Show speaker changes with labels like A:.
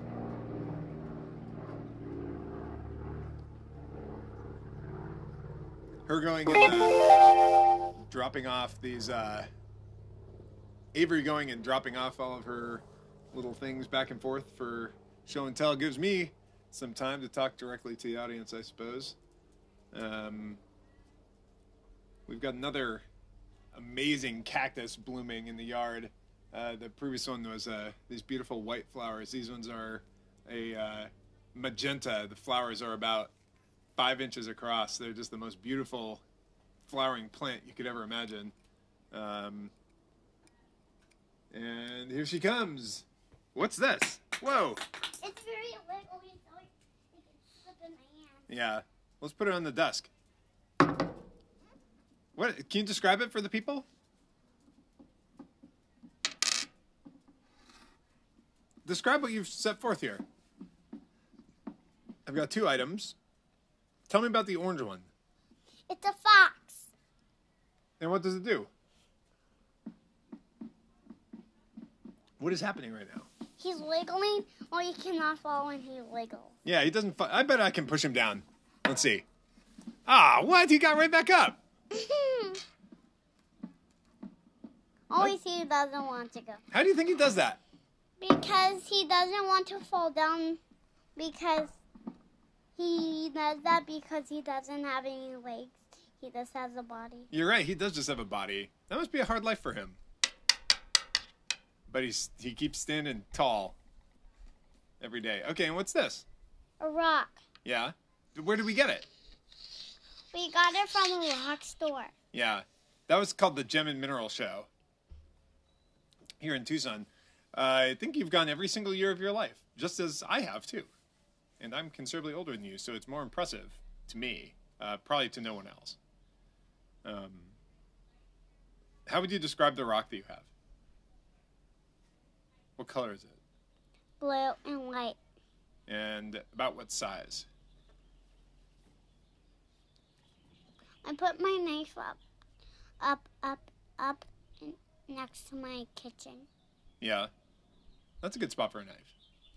A: Her going and uh, dropping off these. Uh, Avery going and dropping off all of her little things back and forth for show and tell gives me some time to talk directly to the audience, I suppose. Um, we've got another amazing cactus blooming in the yard. Uh, the previous one was uh, these beautiful white flowers. These ones are a uh, magenta. The flowers are about five inches across. They're just the most beautiful flowering plant you could ever imagine. Um, and here she comes. What's this? Whoa!
B: It's very wiggly, so it, it can slip in my hand.
A: Yeah, let's put it on the desk. What? Can you describe it for the people? Describe what you've set forth here. I've got two items. Tell me about the orange one.
B: It's a fox.
A: And what does it do? What is happening right now?
B: He's wiggling, or he cannot fall when he wiggles.
A: Yeah, he doesn't. Fi- I bet I can push him down. Let's see. Ah, what? He got right back up.
B: Always he doesn't want to go.
A: How do you think he does that?
B: Because he doesn't want to fall down because he does that because he doesn't have any legs. He just has a body.
A: You're right. He does just have a body. That must be a hard life for him. But he's he keeps standing tall every day. Okay, and what's this?
B: A rock.
A: Yeah, where did we get it?
B: We got it from a rock store.
A: Yeah, that was called the Gem and Mineral Show here in Tucson. Uh, I think you've gone every single year of your life, just as I have too. And I'm considerably older than you, so it's more impressive to me, uh, probably to no one else. Um, how would you describe the rock that you have? What color is it?
B: Blue and white.
A: And about what size?
B: I put my knife up, up, up, up, and next to my kitchen
A: Yeah, that's a good spot for a knife.